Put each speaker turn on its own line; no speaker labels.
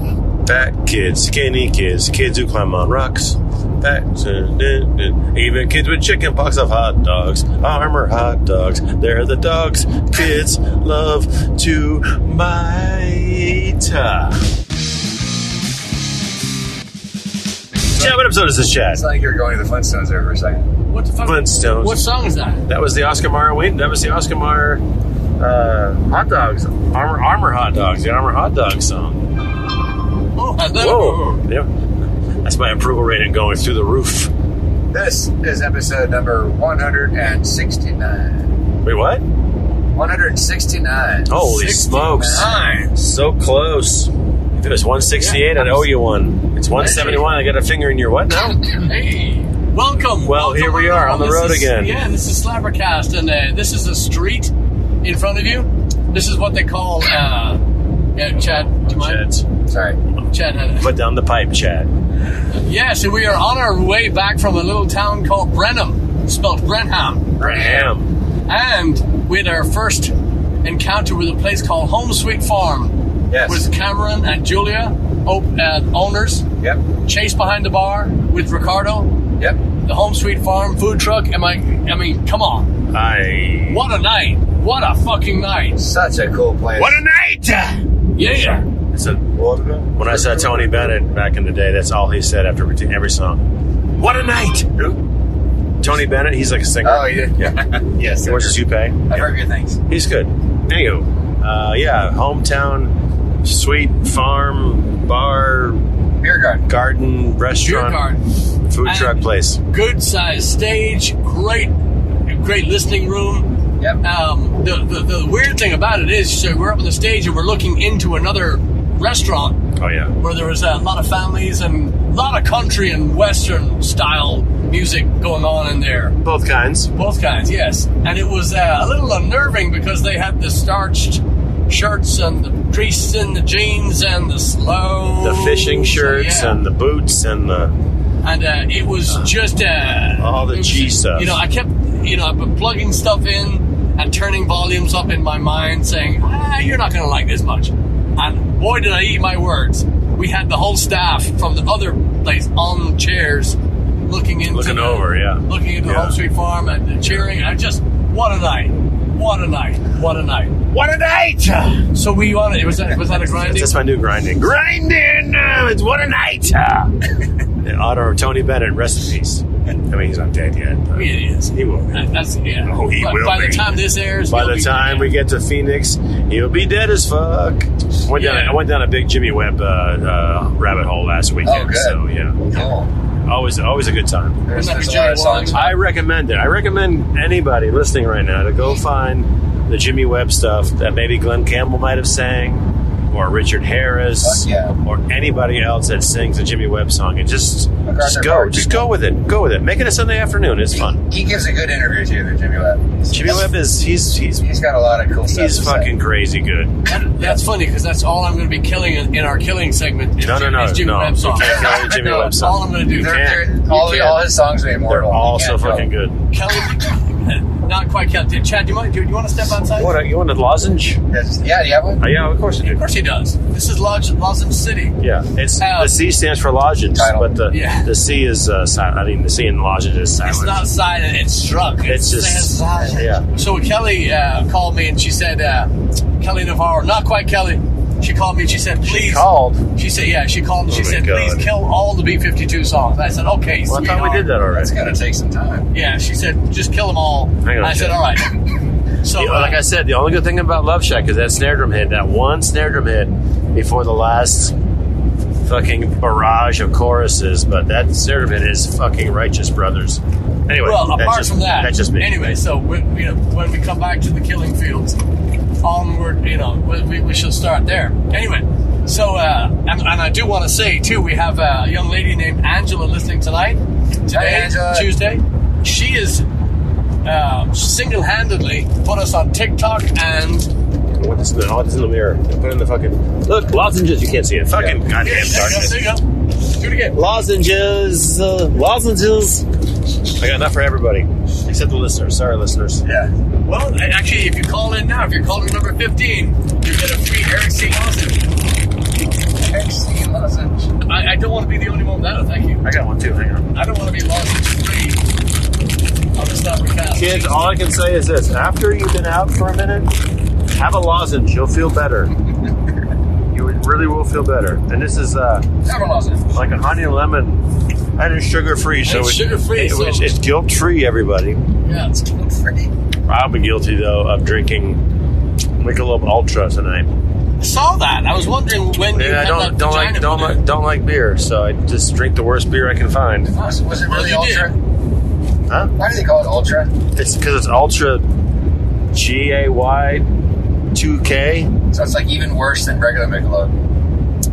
Fat kids, skinny kids, kids who climb on rocks. Fat, even kids with chicken pox of hot dogs. Armor hot dogs, they're the dogs. Kids love to bite. Ah. Chad, what episode is this, Chad?
It's like you're going to the Flintstones there for a second.
What the fuck?
Flintstones.
What song is that?
That was the Oscar Mayer. Wait, that was the Oscar Mayer uh, hot dogs. Armor, armor hot dogs. The armor hot dog song.
Oh, I thought
Whoa. Yep. That's my approval rating going through the roof.
This is episode number 169.
Wait, what?
169.
Holy smokes!
Nine.
So close. If it was 168, I'd owe you one. It's 171. I got a finger in your what now?
Hey, welcome.
Well,
welcome,
here we are on the
welcome.
road
This is-
again.
Yeah, this is Slappercast, and uh, this is a street in front of you. This is what they call. Uh, yeah, Chad, do you mind?
Chad,
Sorry.
Chad had
put down the pipe, Chad.
Yes, and we are on our way back from a little town called Brenham, spelled Brenham.
Bram.
And we had our first encounter with a place called Home Sweet Farm
Yes.
with Cameron and Julia, op- uh, owners.
Yep.
Chase behind the bar with Ricardo,
Yep.
the Home Sweet Farm food truck. Am I? I mean, come on!
I.
What a night! What a fucking night!
Such a cool place.
What a night!
Yeah.
It's a
Welcome.
When I saw Tony Bennett back in the day, that's all he said after every song. What a night! Uh, Tony Bennett, he's like a singer.
Oh, you did? Yeah. yes.
He wears a toupee.
I've heard good things.
He's good. Anywho, uh, yeah, hometown, sweet farm, bar,
Beer garden.
garden,
Beer
restaurant,
garden.
food
And-
truck place.
Good sized stage. Great, great listening room.
Yep.
um, the, the, the weird thing about it is, so we're up on the stage and we're looking into another restaurant
Oh yeah,
where there was a lot of families and a lot of country and Western style music going on in there.
both kinds.
Both kinds, yes. And it was uh, a little unnerving because they had the starched shirts and the crease in the jeans and the slow.
The fishing shirts
yeah.
and the boots and the
and uh, it was just uh,
All Oh, the
it was-
G stuff.
You know, I kept you know I've been plugging stuff in and turning volumes up in my mind, saying, "Ah, you're not going to like this much." And boy, did I eat my words. We had the whole staff from the other place on chairs, looking into
Looking
the-
over, yeah.
looking into
Yeah.
Home Street Farm and the cheering. I just what a night, what a night, what a night.
what a night!
So we wanted. Was that was that a grinding?
That's my new grinding. Grinding! uh, It's what a night! uh. the auto Tony Bennett recipes. I mean, he's not dead yet. but
It is.
He will. be.
That's yeah.
Oh, he
But
will
by
be.
the time this airs,
By
we'll
the
be-
time we get to Phoenix, he'll be dead as fuck. I went, down,
Yeah.
I went down a big Jimmy Webb uh, uh, rabbit hole last weekend.
Oh, good.
So yeah,
Cool.
always always a good time.
There's,
Wouldn't that
there's
be
a lot
Jerry
of songs.
I recommend it. I recommend anybody listening right now to go find the Jimmy Webb stuff that maybe Glenn Campbell might have sang, or Richard Harris,
Fuck yeah.
or anybody else that sings a Jimmy Webb song, and just
Across
just
our
go,
park,
just go with it, go with it. Make it a Sunday afternoon. It's fun.
He gives a good interview too, the Jimmy Webb.
Jimmy Webb is he's he's
He's got a lot of cool stuff. to
he's
say.
fucking crazy good.
That's funny because that's all I'm going to be killing in, in our killing segment. Is
No, no,
Jim-
no,
is Jimmy
no.
Webb song.
You can't kill any Jimmy
No,
Webb
that's
song.
all I'm going to do.
They're,
can't.
they're, all,
You can't.
all his songs are
They're
immortal.
all
You
so
can't kill
fucking
him.
good.
Kelly, not quite Kelly. Chad, do you mind? Do you want to step outside?
What, you want a lozenge?
That's- Yeah, do you have one?
Uh, yeah, of course I
Of
do.
course he does. This is Lodge, Lozenge City.
Yeah, it's
Um,
the C stands for lozenge,
Title.
but the
Yeah.
the C is uh, silent. I mean, the C in lozenge is silent.
It's not silent. It's struck.
It's just-
silent.
yeah.
So Kelly uh, called me and she said, uh, Kelly Navarro, not quite Kelly. She called me and she said, please.
She called.
She said, yeah. She called and she
Oh my
said,
God.
please kill all the B-52 songs. And I said, okay.
Well, I thought we
sweetheart."
did that already.
That's got to take some time.
Yeah, she said, just kill them all.
Hang on
And
a
I said,
second.
all right. So,
Yeah, like I said, the only good thing about Love Shack is that snare drum hit, that one snare drum hit before the last fucking barrage of choruses. But that snare drum hit is fucking righteous, brothers. Anyway,
well,
that's
apart
just-
from that,
that's just me.
Anyway, so we, you know, when we come back to the killing fields, onward, you know, we, we, we shall start there. Anyway, so uh, and, and I do want to say too, we have a young lady named Angela listening tonight, today,
Angela.
Tuesday. She is uh, single-handedly put us on TikTok and
What is the, oh, it's in the mirror. Put it in the fucking look lozenges. You can't see it. Fucking
Yeah,
goddamn
there
darkness.
you go, there you go. Do it again.
Lozenges, uh, lozenges. I got enough for everybody. Except the listeners. Sorry, listeners.
Yeah.
Well, a- actually, if you call in now, if you're calling number 15, you get a free Eric C. Lawson.
XC lozenge.
I, I don't want to be the only one without it, thank you.
I got one too. Hang on.
I don't want to be lozenge free on the stopper cast.
Kids, all I can say is this: after you've been out for a minute, have a lozenge. You'll feel better. you really will feel better. And this is uh,
Have a lozenge.
like a honey and lemon, and it's sugar free. So
it's
it-
sugar-free,
it-
so-
it's, it's guilt free. Everybody.
Yeah, it's cool.
Free.
I'll be guilty though of drinking Michelob Ultra tonight.
I saw that. I was wondering when you
Yeah, I
had
don't
that
don't like
vagina
don't
put in.
like, don't like beer, so I just drink the worst beer I can find.
Was, was it
Well,
really
you
ultra?
did.
Huh?
Why do they call it ultra?
It's because it's ultra G A Y two K.
So it's like even worse than regular Michelob.